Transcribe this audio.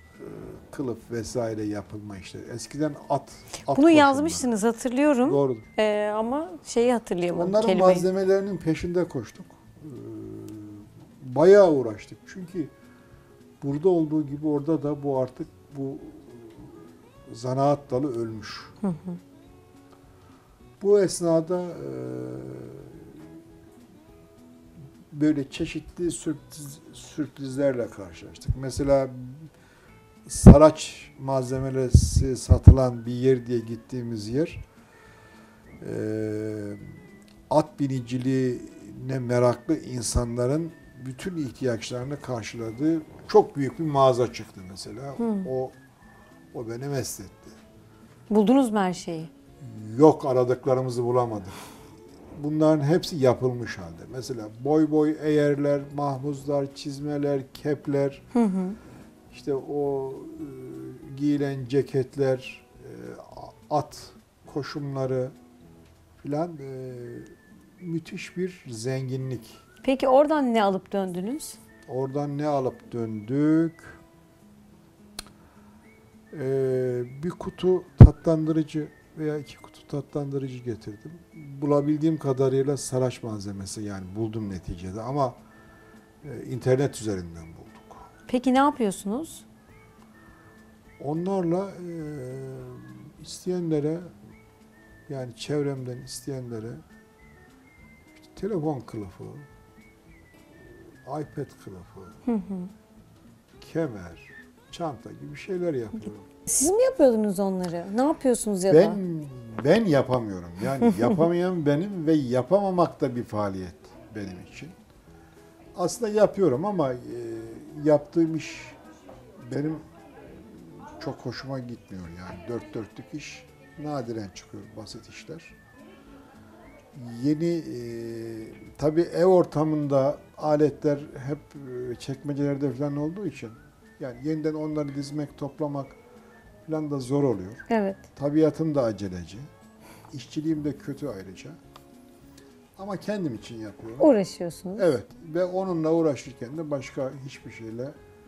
e, kılıf vesaire yapılma işleri. Eskiden at, at Bunu koşulları. yazmıştınız hatırlıyorum. Doğru. Ee, ama şeyi hatırlayamadım Onların kelimeyi. malzemelerinin peşinde koştuk. Ee, Bayağı uğraştık. Çünkü burada olduğu gibi orada da bu artık bu zanaat dalı ölmüş. Hı hı. Bu esnada e, böyle çeşitli sürpriz, sürprizlerle karşılaştık. Mesela saraç malzemeleri satılan bir yer diye gittiğimiz yer e, at biniciliğine meraklı insanların bütün ihtiyaçlarını karşıladığı çok büyük bir mağaza çıktı mesela. Hı. O o beni mest etti. Buldunuz mu her şeyi? Yok aradıklarımızı bulamadık. Bunların hepsi yapılmış halde. Mesela boy boy eğerler, mahmuzlar, çizmeler, kepler, Hı hı. işte o e, giyilen ceketler, e, at koşumları filan e, müthiş bir zenginlik. Peki oradan ne alıp döndünüz? Oradan ne alıp döndük? Ee, bir kutu tatlandırıcı veya iki kutu tatlandırıcı getirdim. Bulabildiğim kadarıyla saraç malzemesi yani buldum neticede ama e, internet üzerinden bulduk. Peki ne yapıyorsunuz? Onlarla e, isteyenlere yani çevremden isteyenlere işte telefon kılıfı, iPad kılıfı, kemer, çanta gibi şeyler yapıyorum. Siz mi yapıyordunuz onları? Ne yapıyorsunuz ya da? Ben ben yapamıyorum. Yani yapamayan benim ve yapamamak da bir faaliyet benim için. Aslında yapıyorum ama e, yaptığım iş benim çok hoşuma gitmiyor yani. Dört dörtlük iş nadiren çıkıyor basit işler. Yeni e, tabii ev ortamında aletler hep e, çekmecelerde falan olduğu için yani yeniden onları dizmek, toplamak falan da zor oluyor. Evet. Tabiatım da aceleci. İşçiliğim de kötü ayrıca. Ama kendim için yapıyorum. Uğraşıyorsunuz. Evet ve onunla uğraşırken de başka hiçbir şeyle